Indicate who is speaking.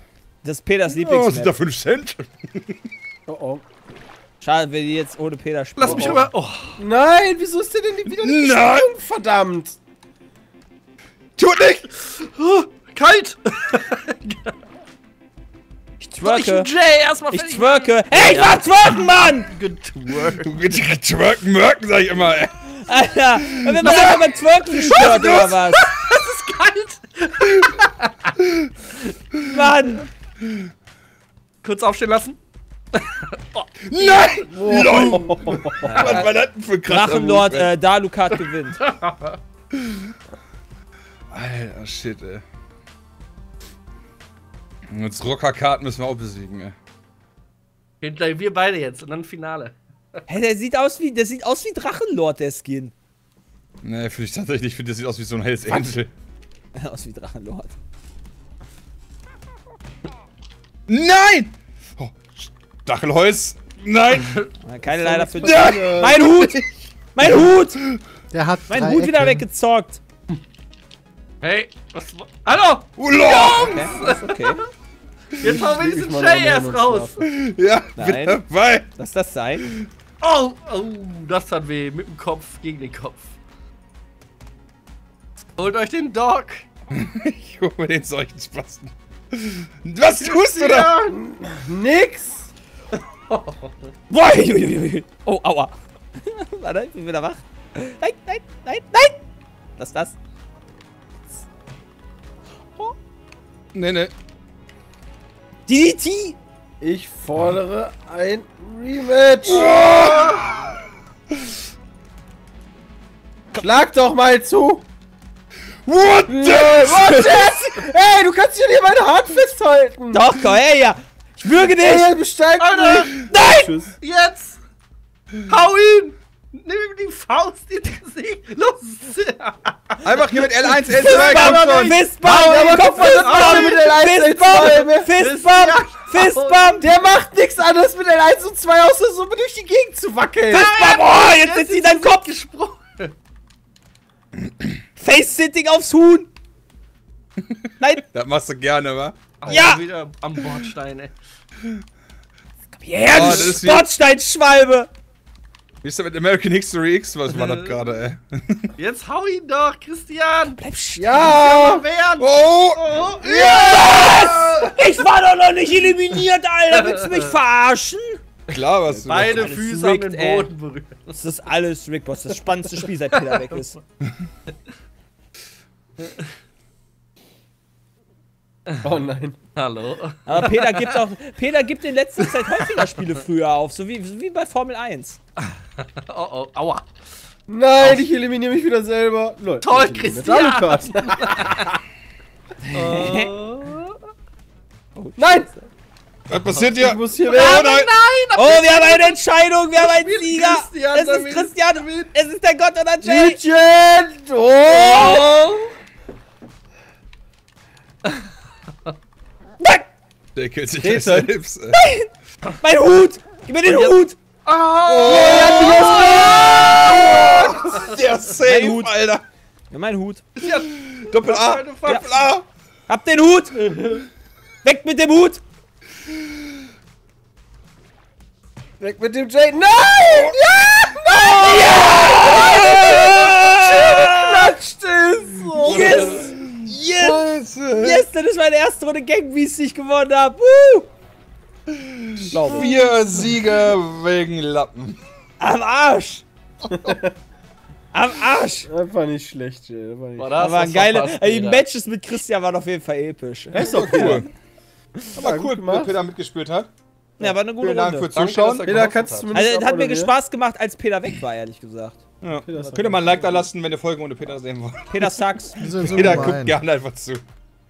Speaker 1: Das ist Peters
Speaker 2: Oh, sind da
Speaker 1: Lieblingsmap.
Speaker 2: 5 Cent?
Speaker 3: Oh oh.
Speaker 1: Schade, wenn die jetzt ohne Peter spielen.
Speaker 4: Lass mich rüber. Oh,
Speaker 3: Nein, wieso ist der denn wieder nicht
Speaker 2: Nein!
Speaker 3: gesprungen? Verdammt!
Speaker 2: Tut nicht!
Speaker 4: kalt.
Speaker 1: Ich
Speaker 4: Ich
Speaker 1: twerke.
Speaker 4: Jay erstmal
Speaker 1: Ich twerke. Ey, ich war twerken, Mann!
Speaker 4: Getwerkt.
Speaker 2: Du willst twerken, mörken, sag ich immer, ey.
Speaker 1: Alter, wir waren einfach beim Twerken gestört, oder was?
Speaker 4: Kalt.
Speaker 1: Mann!
Speaker 4: Kurz aufstehen lassen.
Speaker 2: Nein! LOL! Was war das denn für ein krasser
Speaker 1: Drachenlord, äh, Dalukat gewinnt.
Speaker 2: Alter, shit, ey. Jetzt Rockerkarten müssen wir auch besiegen, ey.
Speaker 4: Hinter wir beide jetzt und dann Finale.
Speaker 1: Hey, der sieht aus wie, der sieht aus wie Drachenlord, der Skin.
Speaker 2: Nee, finde ich tatsächlich, ich finde, das sieht aus wie so ein Hells Angel.
Speaker 1: aus wie Drachenlord.
Speaker 2: Nein! Stachelhäus! Nein!
Speaker 1: Keine leider für dich. Mein Hut! Mein Hut!
Speaker 5: Der hat
Speaker 1: Mein Hut wieder
Speaker 5: Ecken.
Speaker 1: weggezockt.
Speaker 4: Hey, was war- Hallo!
Speaker 2: Ulla!
Speaker 1: Okay, ist okay.
Speaker 4: Jetzt hau
Speaker 3: leg
Speaker 4: wenigstens
Speaker 3: mich mal
Speaker 4: Jay erst raus.
Speaker 2: Ja,
Speaker 1: Nein.
Speaker 2: bin dabei!
Speaker 1: Lass das sein.
Speaker 4: Oh, oh, das hat weh. Mit dem Kopf gegen den Kopf. Holt euch den Dog.
Speaker 2: Ich hol mir den solchen Spasten. Was tust du da?
Speaker 4: Ja.
Speaker 3: Nix!
Speaker 1: Boah. Oh, aua. Warte, ich bin wieder wach. Nein, nein, nein, nein! Lass das.
Speaker 2: Nee, nee.
Speaker 1: DDT!
Speaker 3: Ich fordere ein Rematch! Schlag doch mal zu!
Speaker 2: What the?
Speaker 3: Was jetzt? Ey, du kannst hier nicht meine Hand festhalten!
Speaker 1: Doch, komm her würge dich!
Speaker 3: Ey, besteigt
Speaker 4: Alter.
Speaker 3: mich!
Speaker 1: Nein!
Speaker 3: Tschüss.
Speaker 4: Jetzt! Hau ihn! Nimm ihm die Faust ins Gesicht! Los!
Speaker 2: Einfach hier mit L1, L2,
Speaker 1: Fistbump!
Speaker 2: komm schon!
Speaker 1: Fistbump! Komm,
Speaker 3: guck mal, das macht mit L1,
Speaker 1: Fistbump!
Speaker 3: L2.
Speaker 1: Fistbump! Fistbump!
Speaker 3: Der macht nichts anderes mit L1 und 2 außer so durch die Gegend zu wackeln!
Speaker 1: Fistbump! Oh, jetzt sitzt sie in deinem Kopf!
Speaker 4: gesprungen!
Speaker 1: Face-Sitting aufs Huhn! Nein!
Speaker 2: Das machst du gerne, wa?
Speaker 1: Ja!
Speaker 4: Wieder am Bordstein, ey.
Speaker 1: Hierher,
Speaker 2: Oh,
Speaker 1: du
Speaker 2: das ist wie-
Speaker 1: Bordsteinschwalbe!
Speaker 2: Wie ist das mit American History X? Was war das gerade, ey?
Speaker 4: Jetzt hau ihn doch, Christian!
Speaker 1: Bleib stehen!
Speaker 3: Ja!
Speaker 4: Wehren!
Speaker 2: Oh!
Speaker 4: Oh,
Speaker 1: Ich war doch noch nicht eliminiert, Alter! Willst du mich verarschen?
Speaker 2: Klar, was du.
Speaker 4: Beide Füße haben den
Speaker 1: rigged, ey.
Speaker 4: Boden berührt.
Speaker 1: Das ist alles Rick Boss, das spannendste Spiel, seit Peter weg ist.
Speaker 3: Oh nein.
Speaker 4: Hallo?
Speaker 1: Aber Peter gibt auch. Peter gibt in letzter Zeit häufiger Spiele früher auf, so wie, so wie bei Formel 1.
Speaker 4: Oh, oh, aua.
Speaker 3: Nein, ich eliminiere mich wieder selber. Lol.
Speaker 4: Toll, Christian. Oh.
Speaker 3: Nein!
Speaker 2: Was passiert hier?
Speaker 3: Ich muss hier
Speaker 2: Oh
Speaker 3: weg.
Speaker 2: nein!
Speaker 1: Oh, wir haben eine Entscheidung, wir haben einen Sieger!
Speaker 4: Christian,
Speaker 1: es ist
Speaker 4: damit
Speaker 1: Christian! Es ist der Gott oder Jay!
Speaker 3: Legend! Oh!
Speaker 1: Nein!
Speaker 2: Der killt sich
Speaker 3: denn?
Speaker 2: selbst.
Speaker 1: Mein Hut! Gib mir den Hut!
Speaker 4: Oh.
Speaker 2: Der
Speaker 1: Mein
Speaker 2: Safe,
Speaker 1: Hut.
Speaker 2: Alter!
Speaker 1: Ja, mein Hut.
Speaker 2: Ja, Doppel A! Doppel A!
Speaker 1: Hab den Hut! Weg mit dem Hut!
Speaker 3: Weg mit dem Jay. Nein! Ja! Klatscht es! Oh.
Speaker 1: Yes! Yes!
Speaker 2: Scheiße!
Speaker 1: Yes, das ist meine erste Runde Gang Beasts, die ich gewonnen habe. Woo! Glaube.
Speaker 2: Vier Sieger wegen Lappen.
Speaker 1: Am Arsch! Am Arsch!
Speaker 3: Einfach nicht schlecht, Jay. Das war nicht
Speaker 4: Boah, da hast
Speaker 1: Aber
Speaker 4: du
Speaker 1: geile.
Speaker 4: verpasst,
Speaker 1: Ey, die. Matches mit Christian waren auf jeden Fall episch.
Speaker 2: Das ist doch cool. Aber
Speaker 3: gut
Speaker 2: cool, dass Peter mitgespielt hat.
Speaker 1: Ja, war eine gute
Speaker 2: Vielen Dank
Speaker 1: Runde.
Speaker 2: für
Speaker 4: Danke,
Speaker 2: Zuschauen.
Speaker 4: dass er
Speaker 3: Peter, kannst du
Speaker 1: Also, es hat mir? Spaß gemacht, als Peter weg war, ehrlich gesagt.
Speaker 2: Ja. Ihr mal ein Like da lassen, wenn ihr Folgen ohne Peter sehen wollt.
Speaker 1: Peter sucks.
Speaker 2: Peter guckt gerne einfach zu.